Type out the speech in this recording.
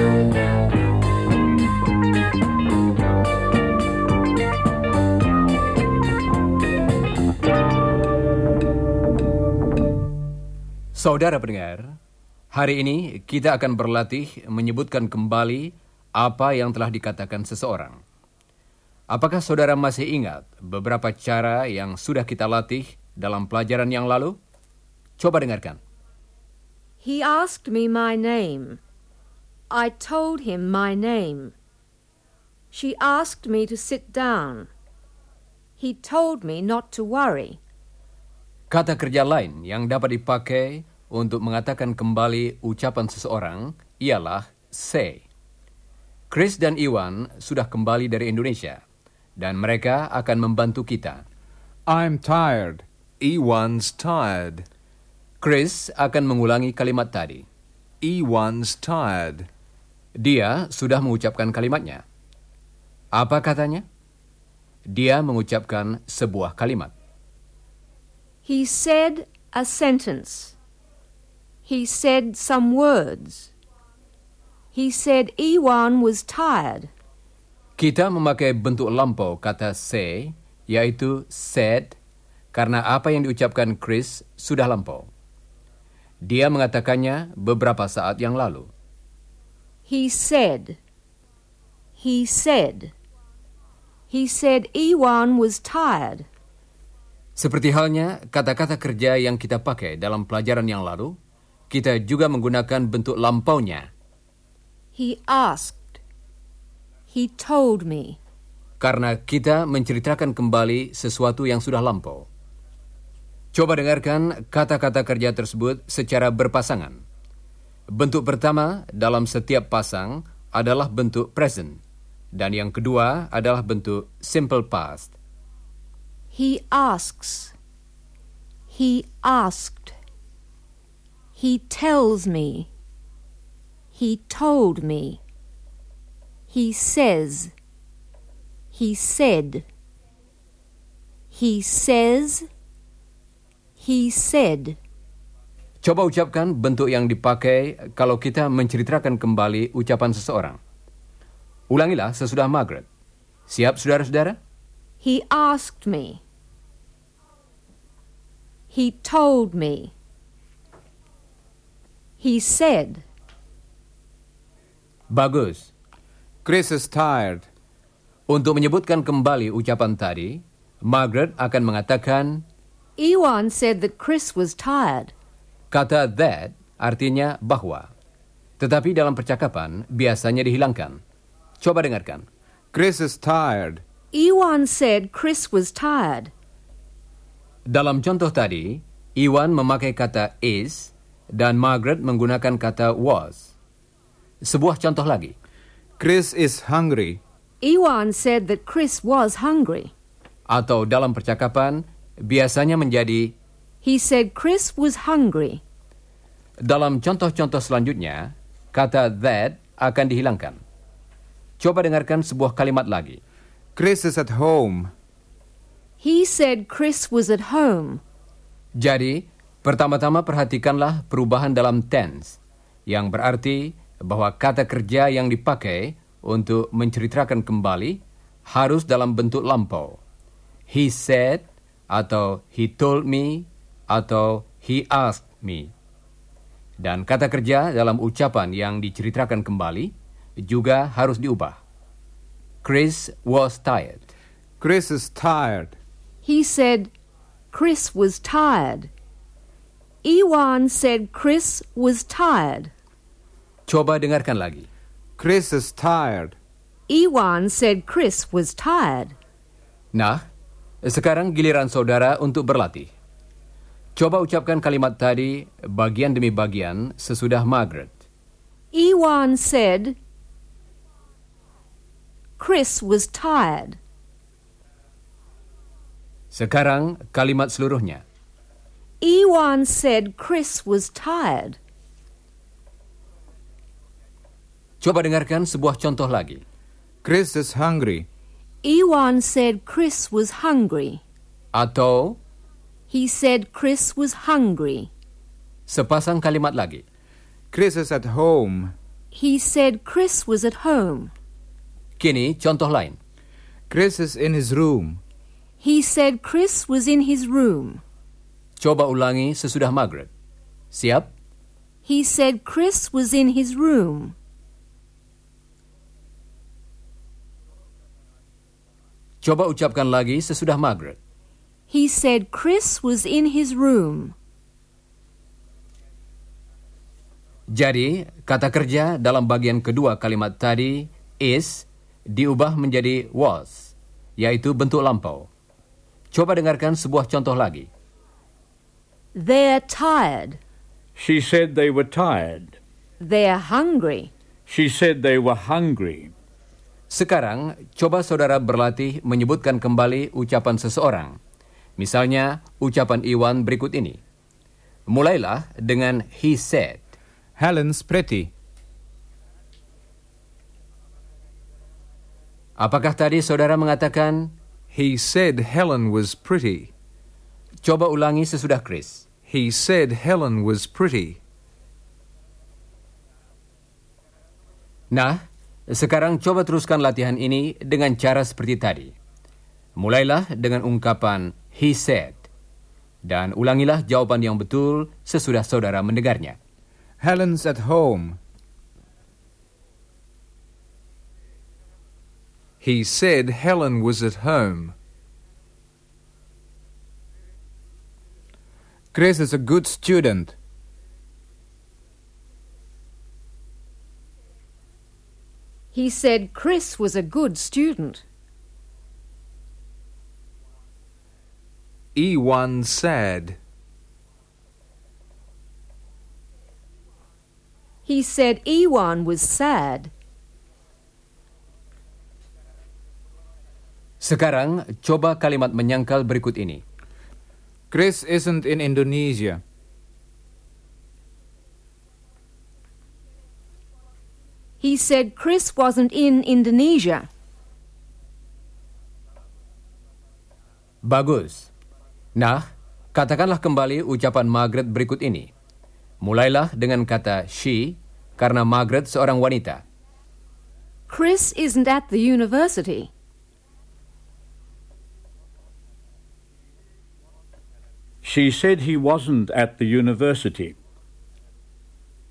Saudara pendengar, hari ini kita akan berlatih menyebutkan kembali apa yang telah dikatakan seseorang. Apakah saudara masih ingat beberapa cara yang sudah kita latih dalam pelajaran yang lalu? Coba dengarkan. He asked me my name. I told him my name. She asked me to sit down. He told me not to worry. Kata kerja lain yang dapat dipakai untuk mengatakan kembali ucapan seseorang ialah say. Chris dan Iwan sudah kembali dari Indonesia dan mereka akan membantu kita. I'm tired. Ewan's tired. Chris akan mengulangi kalimat tadi. Ewan's tired. Dia sudah mengucapkan kalimatnya. Apa katanya? Dia mengucapkan sebuah kalimat. He said a sentence. He said some words. He said Ewan was tired. Kita memakai bentuk lampau kata say, yaitu said, karena apa yang diucapkan Chris sudah lampau. Dia mengatakannya beberapa saat yang lalu. He said. He said. He said Ewan was tired. Seperti halnya kata-kata kerja yang kita pakai dalam pelajaran yang lalu, kita juga menggunakan bentuk lampaunya. He asked. He told me. Karena kita menceritakan kembali sesuatu yang sudah lampau. Coba dengarkan kata-kata kerja tersebut secara berpasangan. Bentuk pertama dalam setiap pasang adalah bentuk present, dan yang kedua adalah bentuk simple past. He asks. He asked. He tells me. He told me. He says. He said. He says. He said. Coba ucapkan bentuk yang dipakai kalau kita menceritakan kembali ucapan seseorang. Ulangilah sesudah Margaret. Siap, saudara-saudara? He asked me. He told me. He said. Bagus. Chris is tired. Untuk menyebutkan kembali ucapan tadi, Margaret akan mengatakan Ewan said that Chris was tired. kata that artinya bahwa. Tetapi dalam percakapan biasanya dihilangkan. Coba dengarkan. Chris is tired. Ewan said Chris was tired. Dalam contoh tadi, Iwan memakai kata is dan Margaret menggunakan kata was. Sebuah contoh lagi. Chris is hungry. Ewan said that Chris was hungry. Atau dalam percakapan biasanya menjadi He said Chris was hungry. dalam contoh-contoh selanjutnya, kata that akan dihilangkan. Coba dengarkan sebuah kalimat lagi. Chris is at home. He said Chris was at home. Jadi, pertama-tama perhatikanlah perubahan dalam tense, yang berarti bahwa kata kerja yang dipakai untuk menceritakan kembali harus dalam bentuk lampau. He said, atau he told me, atau he asked me. Dan kata kerja dalam ucapan yang diceritakan kembali juga harus diubah. Chris was tired. Chris is tired. He said Chris was tired. Ewan said Chris was tired. Coba dengarkan lagi. Chris is tired. Ewan said Chris was tired. Nah, sekarang giliran saudara untuk berlatih. Coba ucapkan kalimat tadi bagian demi bagian sesudah Margaret. Ewan said Chris was tired. Sekarang kalimat seluruhnya. Ewan said Chris was tired. Coba dengarkan sebuah contoh lagi. Chris is hungry. Ewan said Chris was hungry. Atau He said Chris was hungry. sepasang kalimat lagi. Chris is at home. He said Chris was at home. Kini contoh lain. Chris is in his room. He said Chris was in his room. Coba ulangi sesudah Margaret. Siap? He said Chris was in his room. Coba ucapkan lagi sesudah Margaret. He said Chris was in his room. Jadi, kata kerja dalam bagian kedua kalimat tadi, is, diubah menjadi was, yaitu bentuk lampau. Coba dengarkan sebuah contoh lagi. They're tired. She said they were tired. They're hungry. She said they were hungry. Sekarang, coba saudara berlatih menyebutkan kembali ucapan seseorang. Misalnya, ucapan Iwan berikut ini. Mulailah dengan he said. Helen's pretty. Apakah tadi saudara mengatakan, He said Helen was pretty. Coba ulangi sesudah Chris. He said Helen was pretty. Nah, sekarang coba teruskan latihan ini dengan cara seperti tadi. Mulailah dengan ungkapan he said. Dan ulangilah jawaban yang betul sesudah saudara mendengarnya. Helen's at home. He said Helen was at home. Chris is a good student. He said Chris was a good student. E1 sad. He said Ewan was sad. Sekarang, coba kalimat menyangkal berikut ini. Chris isn't in Indonesia. He said Chris wasn't in Indonesia. Bagus. Nah, katakanlah kembali ucapan Margaret berikut ini. Mulailah dengan kata she, karena Margaret seorang wanita. Chris isn't at the university. She said he wasn't at the university.